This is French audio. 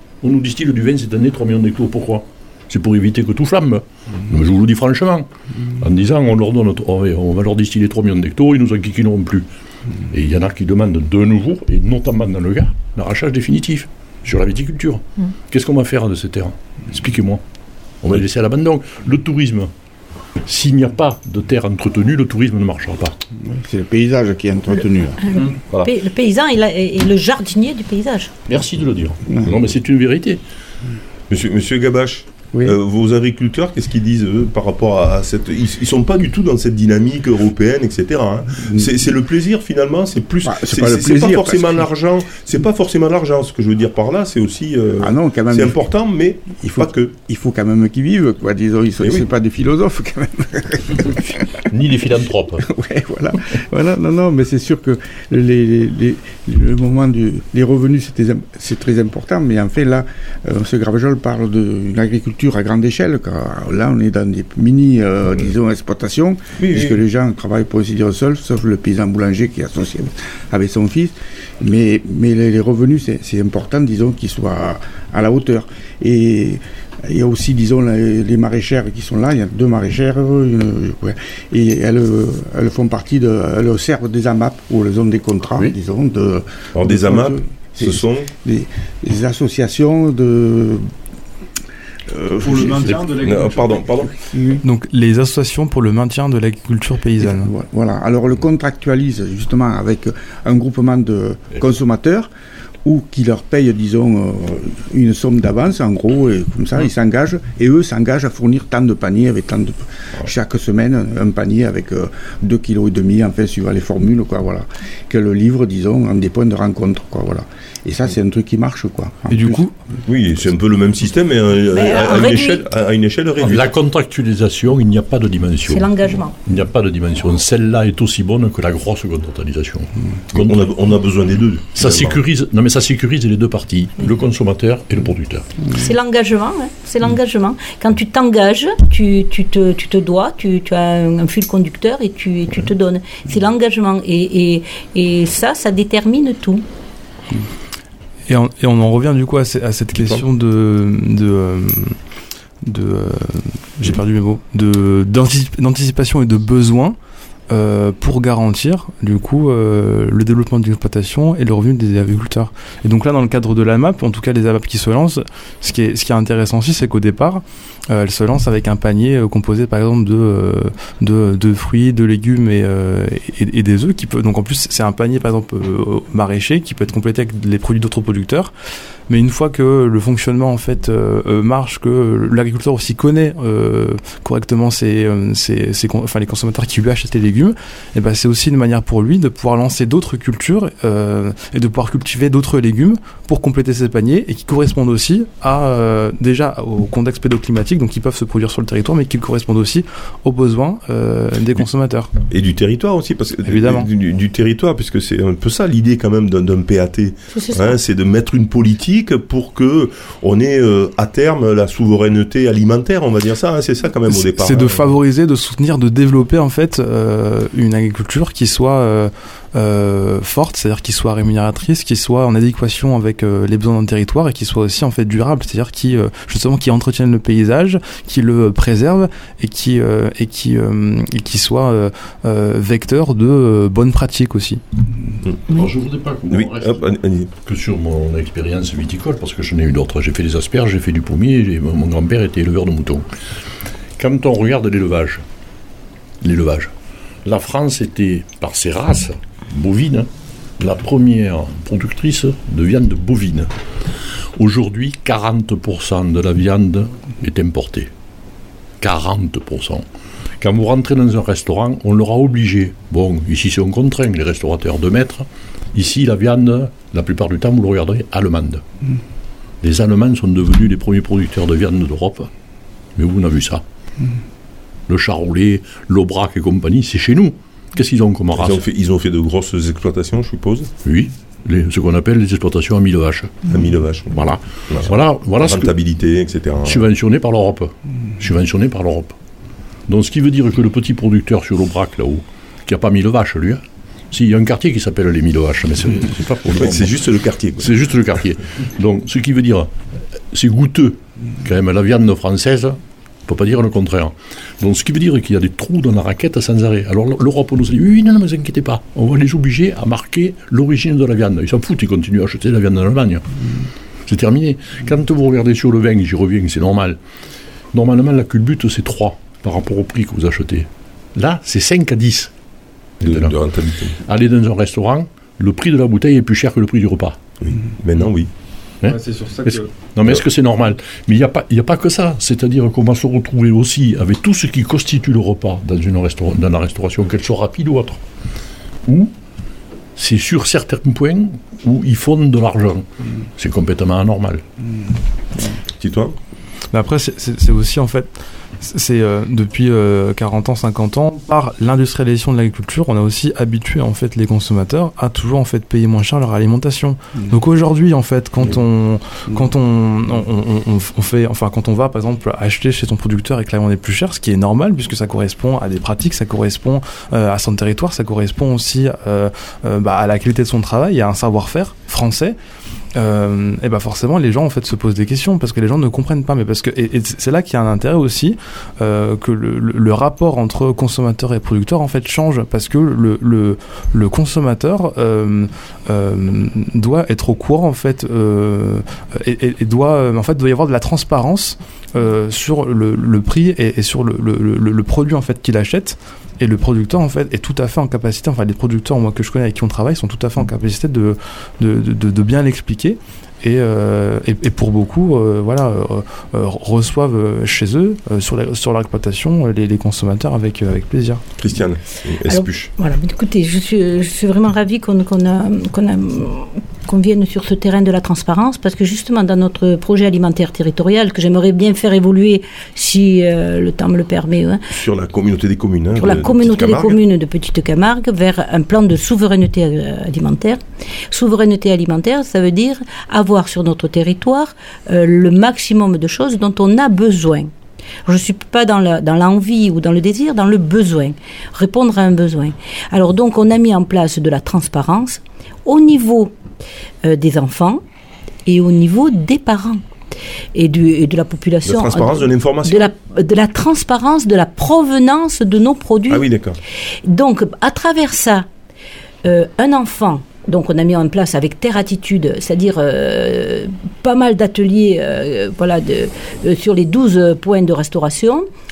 On nous distille du vin cette année, 3 millions d'hectos, pourquoi? C'est pour éviter que tout flambe. Mais je vous le dis franchement, en disant on leur donne, on va, leur distiller 3 millions d'hectos, ils nous enquiquineront plus. Et il y en a qui demandent de nouveau, et notamment dans le Gard, l'arrachage définitif sur la viticulture. Qu'est-ce qu'on va faire de ces terres Expliquez-moi. On va les laisser à l'abandon. Le tourisme, s'il n'y a pas de terre entretenue, le tourisme ne marchera pas. C'est le paysage qui est entretenu. Voilà. Le paysan il a- est est le jardinier du paysage. Merci de le dire. Non, mais c'est une vérité. Monsieur, Monsieur Gabache, Oui. euh, vos agriculteurs, qu'est-ce qu'ils disent eux, par rapport à, à cette Ils, ils sont pas du tout dans cette dynamique européenne, etc. hein. C'est c'est le plaisir finalement. C'est plus. Bah, c'est pas forcément que- l'argent. C'est pas forcément l'argent. Ce que je veux dire par là, c'est aussi. euh, Ah non, quand même. c'est important, mais il faut, pas que. il faut quand même qu'ils vivent, quoi. Disons, ils sont, oui. pas des philosophes, quand même. Ni les philanthropes. ouais, voilà. voilà. Non, non, mais c'est sûr que les, les- les- le moment du, les revenus, c'est très important. Mais en fait, là, euh, M. Gravejol parle d'une agriculture à grande échelle. Car là, on est dans des mini, euh, disons, exploitations, Oui, puisque oui. les gens travaillent pour ainsi dire seuls, sauf le paysan boulanger qui est associé avec son fils. Mais, mais les, revenus, c'est c'est important, disons, qu'ils soient à, la hauteur. Et il y a aussi, disons, les, les maraîchères qui sont là. Il y a deux maraîchères. une- ouais. et elles, euh, elles font partie de. Elles servent des AMAP, ou elles ont des contrats, Oui. disons. De, Alors de- des AMAP, ce sont. des, des associations de. Pour le maintien de l'agriculture. Pardon, pardon. Donc les associations pour le maintien de l'agriculture paysanne. Voilà. Alors le contractualise justement avec un groupement de consommateurs ou qui leur paye, disons, euh, une somme d'avance, en gros, et comme ça, ils s'engagent, et eux s'engagent à fournir tant de paniers avec tant de... Chaque semaine, un panier avec 2 kg et demi, enfin, suivant les formules, quoi, voilà. Que le livre, disons, en des points de rencontre, quoi, voilà. Et ça, c'est un truc qui marche, quoi. Et du coup Oui, c'est un peu le même système, mais, à, une échelle, à, une échelle, réduite. La contractualisation, il n'y a pas de dimension. C'est l'engagement. Il n'y a pas de dimension. Celle-là est aussi bonne que la grosse contractualisation. On, a, on, a, besoin des deux. Ça sécurise, non mais ça sécurise les deux parties, le consommateur et le producteur. C'est l'engagement. Hein. c'est l'engagement. Quand tu t'engages, tu, tu, te, tu te dois, tu, tu as un, fil conducteur et tu, tu te donnes. C'est l'engagement. Et, et, et ça, ça détermine tout. Et on, et on, en revient du coup à, cette question de, de, euh, de euh, j'ai perdu mes mots, de d'anticipation et de besoin. Euh, pour garantir du coup euh, le développement de l'exploitation et le revenu des agriculteurs. Et donc là, dans le cadre de la MAP, en tout cas les AMAP qui se lancent, ce qui est, ce qui est intéressant aussi, c'est qu'au départ, euh, elles se lancent avec un panier composé par exemple de, de, de, fruits, de légumes et, et, et des œufs. Qui peut, donc en plus, c'est un panier par exemple maraîcher qui peut être complété avec les produits d'autres producteurs. Mais une fois que le fonctionnement en fait euh, euh, marche, que l'agriculteur aussi connaît euh, correctement ses, ses, ses, enfin les consommateurs qui lui achètent les légumes, et eh ben c'est aussi une manière pour lui de pouvoir lancer d'autres cultures et de pouvoir cultiver d'autres légumes pour compléter ses paniers et qui correspondent aussi à déjà au contexte pédoclimatique, donc qui peuvent se produire sur le territoire, mais qui correspondent aussi aux besoins des consommateurs. Et du territoire aussi, parce que évidemment du, territoire, puisque c'est un peu ça l'idée quand même d'un PAT, hein, c'est de mettre une politique pour que on ait euh, à terme la souveraineté alimentaire, on va dire ça. Hein, c'est ça quand même au départ. C'est de hein. favoriser, de soutenir, de développer en fait euh, une agriculture qui soit euh, euh, forte, c'est-à-dire qu'il soit rémunératrice, qu'il soit en adéquation avec euh, les besoins d'un territoire et qu'il soit aussi en fait durable, c'est-à-dire qui euh, justement qui entretienne le paysage, qui le préserve et qui et qui et qui soit vecteur de bonnes pratiques aussi. Mmh. Alors, je voudrais pas qu'on que sur mon expérience viticole parce que je n'ai eu d'autres. J'ai fait des asperges, j'ai fait du pommier, mon grand-père était éleveur de moutons. Quand on regarde l'élevage, l'élevage, la France était, par ses races, bovine, la première productrice de viande bovine. Aujourd'hui, 40% de la viande est importée. 40%. Quand vous rentrez dans un restaurant, on l'aura obligé. Bon, ici c'est on contraint les restaurateurs de mettre. Ici, la viande, la plupart du temps, vous le regarderez, allemande. Mm. Les Allemands sont devenus les premiers producteurs de viande d'Europe. Mais où on a vu ça mm. Le charolais, l'aubrac et compagnie, c'est chez nous. Qu'est-ce qu'ils ont comme race ils ont, fait, ils ont fait de grosses exploitations, je suppose Oui, ce qu'on appelle les exploitations à mille vaches. À mille vaches. Voilà. Voilà, voilà, Rentabilité, etc. Subventionné par l'Europe. Subventionné par l'Europe. Donc ce qui veut dire que le petit producteur sur l'Aubrac, là-haut, qui n'a pas mille vaches, lui, hein, si, il y a un quartier qui s'appelle les mille vaches, mais c'est pas pour C'est juste le quartier. C'est juste le quartier. Donc, ce qui veut dire, c'est goûteux, quand même, la viande française, peut pas dire le contraire. Donc ce qui veut dire qu'il y a des trous dans la raquette sans arrêt. Alors l'Europe nous dit oui, non, ne vous inquiétez pas, on va les obliger à marquer l'origine de la viande. Ils s'en foutent, ils continuent à acheter la viande en Allemagne. C'est terminé. Quand vous regardez sur le vin, j'y reviens, c'est normal. Normalement, la culbute, c'est 3 par rapport au prix que vous achetez. Là, c'est 5 à 10. De, rentabilité. Allez dans un restaurant, le prix de la bouteille est plus cher que le prix du repas. Oui. Maintenant, oui. Hein c'est sur ça que... Non, mais est-ce que c'est normal? Mais il n'y a, pas, a pas que ça. C'est-à-dire qu'on va se retrouver aussi avec tout ce qui constitue le repas dans, une dans la restauration, qu'elle soit rapide ou autre. Ou c'est sur certains points où ils font de l'argent. C'est complètement anormal. Dis-toi. Mais après, c'est aussi en fait c'est euh, depuis 40 euh, ans, 50 ans, par l'industrialisation de l'agriculture, on a aussi habitué en fait les consommateurs à toujours en fait payer moins cher leur alimentation. Mmh. Donc aujourd'hui en fait, quand on mmh. quand on, on, on, fait, enfin quand on va par exemple acheter chez son producteur et que la est plus cher, ce qui est normal puisque ça correspond à des pratiques, ça correspond euh, à son territoire, ça correspond aussi bah, à la qualité de son travail, à un savoir-faire français euh, et ben forcément les gens en fait se posent des questions parce que les gens ne comprennent pas. Mais parce que et, c'est là qu'il y a un intérêt aussi euh, que le, le, rapport entre consommateur et producteur en fait change. Parce que le, le, le consommateur euh, euh doit être au courant en fait euh, et, et, doit en fait doit y avoir de la transparence sur le, le prix et, et sur le, le, produit en fait qu'il achète et le producteur, en fait, est tout à fait en capacité, enfin, les producteurs, moi, que je connais avec qui on travaille, sont tout à fait en capacité de, de, de, de bien l'expliquer. Et, euh, et, et, pour beaucoup, euh, voilà, euh, euh reçoivent chez eux, sur, la, sur leur exploitation, les, les, consommateurs avec, avec plaisir. Christiane, Espuche. Voilà, écoutez, je suis, je suis vraiment ravie qu'on qu a, qu'on a qu'on vienne sur ce terrain de la transparence, parce que justement dans notre projet alimentaire territorial, que j'aimerais bien faire évoluer si euh, le temps me le permet. Hein, sur la communauté des communes. Hein, sur la communauté des communes de Petite Camargue, vers un plan de souveraineté euh, alimentaire. Souveraineté alimentaire, ça veut dire avoir sur notre territoire euh, le maximum de choses dont on a besoin. Je ne suis pas dans l'envie dans ou dans le désir, dans le besoin. Répondre à un besoin. Alors donc on a mis en place de la transparence au niveau euh, des enfants et au niveau des parents. Et, du, de la population. La transparence de, l'information. De la, de la transparence de la provenance de nos produits. Ah oui, d'accord. Donc, à travers ça, euh, un enfant donc on a mis en place avec Terre Attitude, c'est-à-dire euh, pas mal d'ateliers euh, voilà, de, euh, sur les 12 points de restauration.